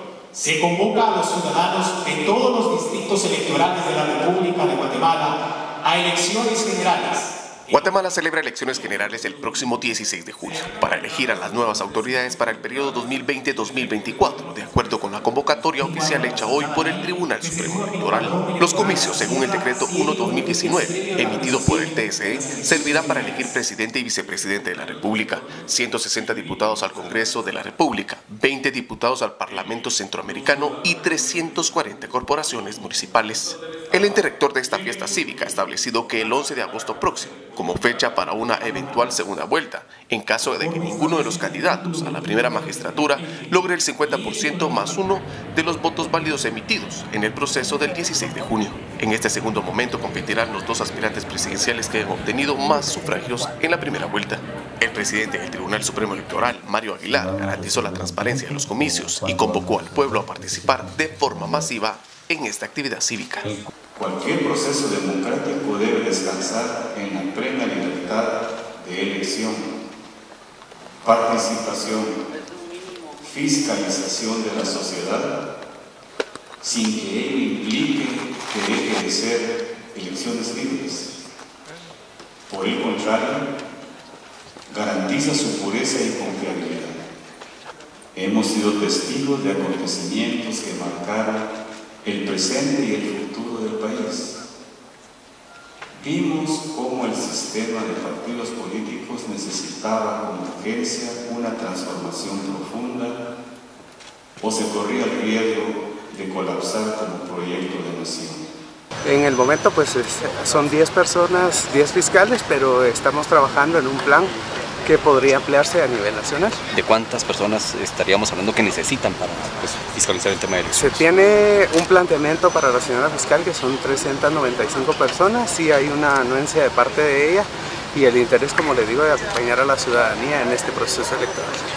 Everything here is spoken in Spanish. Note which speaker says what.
Speaker 1: Se convoca a los ciudadanos de todos los distritos electorales de la República de Guatemala a elecciones generales
Speaker 2: Guatemala celebra elecciones generales el próximo 16 de julio para elegir a las nuevas autoridades para el periodo 2020-2024, de acuerdo con la convocatoria oficial hecha hoy por el Tribunal Supremo Electoral. Los comicios, según el decreto 1-2019, emitido por el TSE, servirán para elegir presidente y vicepresidente de la República, 160 diputados al Congreso de la República, 20 diputados al Parlamento Centroamericano y 340 corporaciones municipales. El ente rector de esta fiesta cívica ha establecido que el 11 de agosto próximo, como fecha para una eventual segunda vuelta, en caso de que ninguno de los candidatos a la primera magistratura logre el 50% más uno de los votos válidos emitidos en el proceso del 16 de junio. En este segundo momento competirán los dos aspirantes presidenciales que han obtenido más sufragios en la primera vuelta. El presidente del Tribunal Supremo Electoral, Mario Aguilar, garantizó la transparencia de los comicios y convocó al pueblo a participar de forma masiva en esta actividad cívica.
Speaker 3: Cualquier proceso democrático debe descansar en la plena libertad de elección, participación, fiscalización de la sociedad, sin que ello implique que deje de ser elecciones libres. Por el contrario, garantiza su pureza y confiabilidad. Hemos sido testigos de acontecimientos que marcaron el presente y el futuro del país. Vimos cómo el sistema de partidos políticos necesitaba con urgencia una transformación profunda o se corría el riesgo de colapsar como proyecto de nación.
Speaker 4: En el momento pues son 10 personas, 10 fiscales, pero estamos trabajando en un plan que podría ampliarse a nivel nacional.
Speaker 5: ¿De cuántas personas estaríamos hablando que necesitan para pues, fiscalizar el tema de elecciones?
Speaker 4: Se tiene un planteamiento para la señora fiscal que son 395 personas, sí hay una anuencia de parte de ella y el interés, como le digo, de acompañar a la ciudadanía en este proceso electoral.